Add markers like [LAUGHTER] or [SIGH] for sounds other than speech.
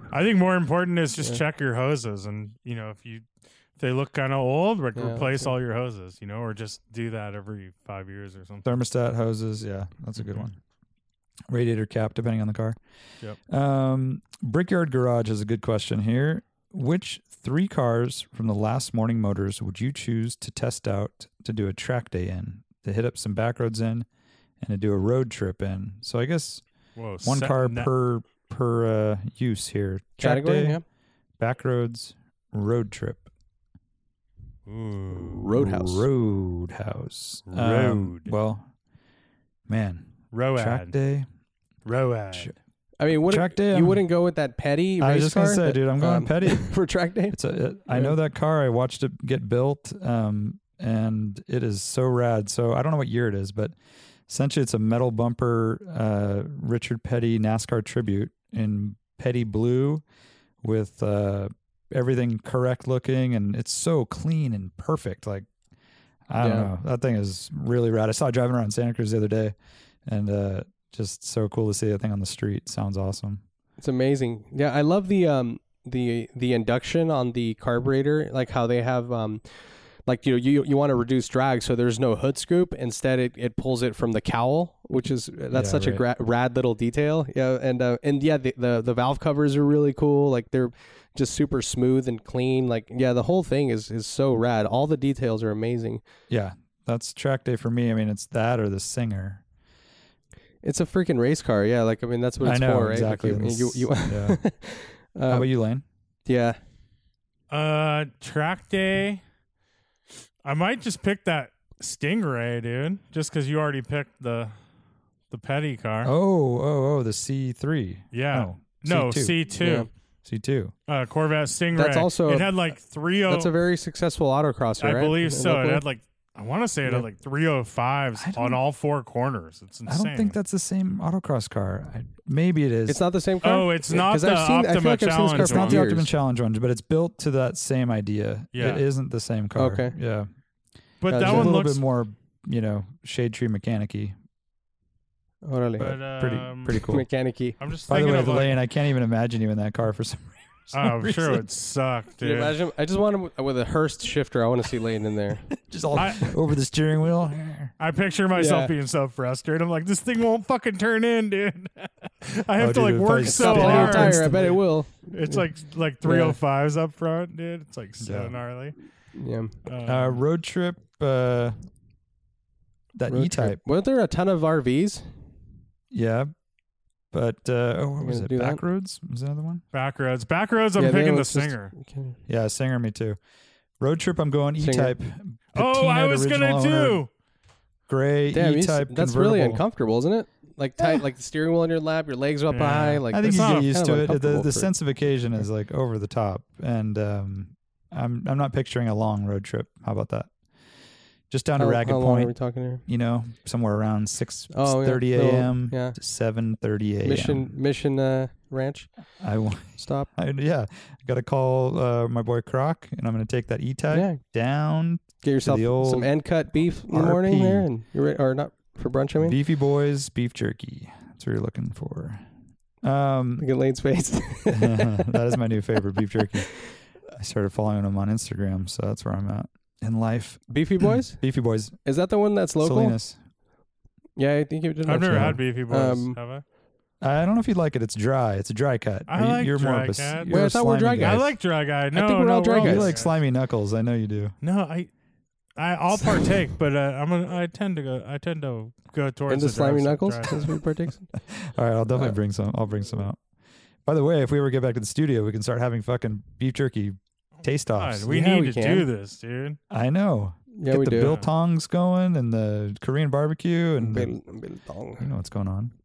I think more important is just Yeah. check your hoses and you know if you if they look kind of old, re- Yeah, replace okay. all your hoses. You know, or just do that every five years or something. Thermostat hoses, yeah, that's a good Mhm. one. Radiator cap, depending on the car. Yep. Um, Brickyard Garage has a good question here. Which three cars from the last morning motors would you choose to test out to do a track day in, to hit up some back roads in, and to do a road trip in? So I guess Whoa, one set- car na- per per uh, use here. Track Category. day, Yeah. back roads, road trip, Ooh, Roadhouse. roadhouse, Um, Road. well, man, track Road. day. Road. Ch- I mean, would Track day, you I'm- wouldn't go with that petty? I was race just gonna car say, that- dude, I'm going um, [LAUGHS] petty. for track day. It's a. It, I Yeah. know that car. I watched it get built, um, and it is so rad. So I don't know what year it is, but essentially, it's a metal bumper uh, Richard Petty NASCAR tribute in Petty blue, with uh, everything correct looking, and it's so clean and perfect. Like I don't Yeah. know, that thing is really rad. I saw it driving around Santa Cruz the other day, and uh, just so cool to see that thing on the street. Sounds awesome. It's amazing. Yeah, I love the um the the induction on the carburetor, like how they have um like you know you you want to reduce drag, so there's no hood scoop. Instead, it, it pulls it from the cowl, which is uh, that's Yeah, such a gra- rad little detail. Yeah, and uh, and yeah, the, the the valve covers are really cool. Like they're just super smooth and clean. Like yeah, the whole thing is is so rad. All the details are amazing. Yeah, that's track day for me. I mean, it's that or the singer. It's a freaking race car. Yeah, like I mean that's what I it's know for, right? Like, exactly. you- This- you- you- yeah. How [LAUGHS] uh, about you, Lane? yeah. Uh, track day. I might just pick that Stingray, dude, just because you already picked the the petty car. Oh, oh, oh, the C three. yeah. Oh, No, C2. C two. C two. Uh, Corvette Stingray. That's also- It had like three oh. That's a very successful autocrosser, I right? believe so. It Locally? had like I want to say it Yeah. had like three oh fives I don't- on all four corners. It's I insane. don't think that's the same autocross car. I, maybe it is. It's not the same car. Oh, it's not 'cause the I've seen- I feel Optima like I've seen this car Challenge. It's not the years. Optimum Challenge one, but it's built to that same idea. Yeah. It isn't the same car. Okay. Yeah. but Gotcha. that It's a one little looks bit more, you know, shade tree mechanic-y. Orale. but, Pretty, um, pretty cool. Mechanic-y. I'm just By the thinking way, of like, Lane, I can't even imagine you in that car for some oh, [LAUGHS] reason. I'm sure it sucked, Can you dude. imagine? I just want him with- with a Hurst shifter. I want to see Lane in there. just all I- over the steering [LAUGHS] wheel. I picture myself Yeah. being so frustrated. I'm like, this thing won't fucking turn in, dude. [LAUGHS] I have to Oh, dude, like it work [LAUGHS] probably so Stop blowing your hard. tire. I bet it will. It's like like 305s up front, dude. It's like so Yeah. gnarly. Yeah. Um, Uh, road trip. Uh, that Road E-type. trip. Weren't there a ton of RVs? Yeah. But uh, oh, what was gonna it? do that? Backroads was the other one. Backroads. Backroads, I'm Yeah, they picking the was just- singer. Okay. Yeah, singer. Me too. Road trip. I'm going Singer. E-type. oh, I patinaed was gonna original owner, do. gray Damn, you, s- E-type. that's really convertible. uncomfortable, isn't it? Like tight, like the steering wheel in your lap, your legs up Yeah. high. Like I think that's you not get kind used of to it. The, uncomfortable the for- sense of occasion is like over the top, and um, I'm I'm not picturing a long road trip. How about that? Just down how, to Ragged how long are we Point, talking here? you know, somewhere around six thirty Oh, yeah, little- a.m. yeah. to seven thirty a.m. Mission Mission uh, Ranch I, wa- stop. I yeah, I got to call uh, my boy Croc, and I'm going to take that E type Yeah. down. Get yourself old some end cut beef in the morning RP. there, and you're re- or not for brunch. I mean, Beefy boys, beef jerky. That's what you're looking for. Um, [LAUGHS] [LAUGHS] look at Lane's face. that is my new favorite beef jerky. I started following him on Instagram, so that's where I'm at in life. Beefy Boys Beefy boys, is that the one that's local? Salinas. Yeah, I think it did. I've never That's had right. beefy boys. Um, have I? I don't know if you'd like it. It's dry. It's a dry cut. I You- like you're more dry of a, cut. you're Wait, I a thought we're slimy dry guy. guys. I like dry guy. No, think we're no, all dry we're You guys. like slimy knuckles. I know you do. No, I, I, I'll partake, but uh, I'm gonna. I tend to go. I tend to go towards And the dry slimy side- knuckles. dry side. That's [LAUGHS] what partakes. in? All right, I'll definitely Uh, bring some. I'll bring some out. By the way, if we ever get back to the studio, we can start having fucking beef jerky [LAUGHS] taste God, offs. we Yeah, need we to can. do this, dude. I know. Yeah, get we the do. biltongs going and the Korean barbecue and the- Bil- biltong. you know what's going on.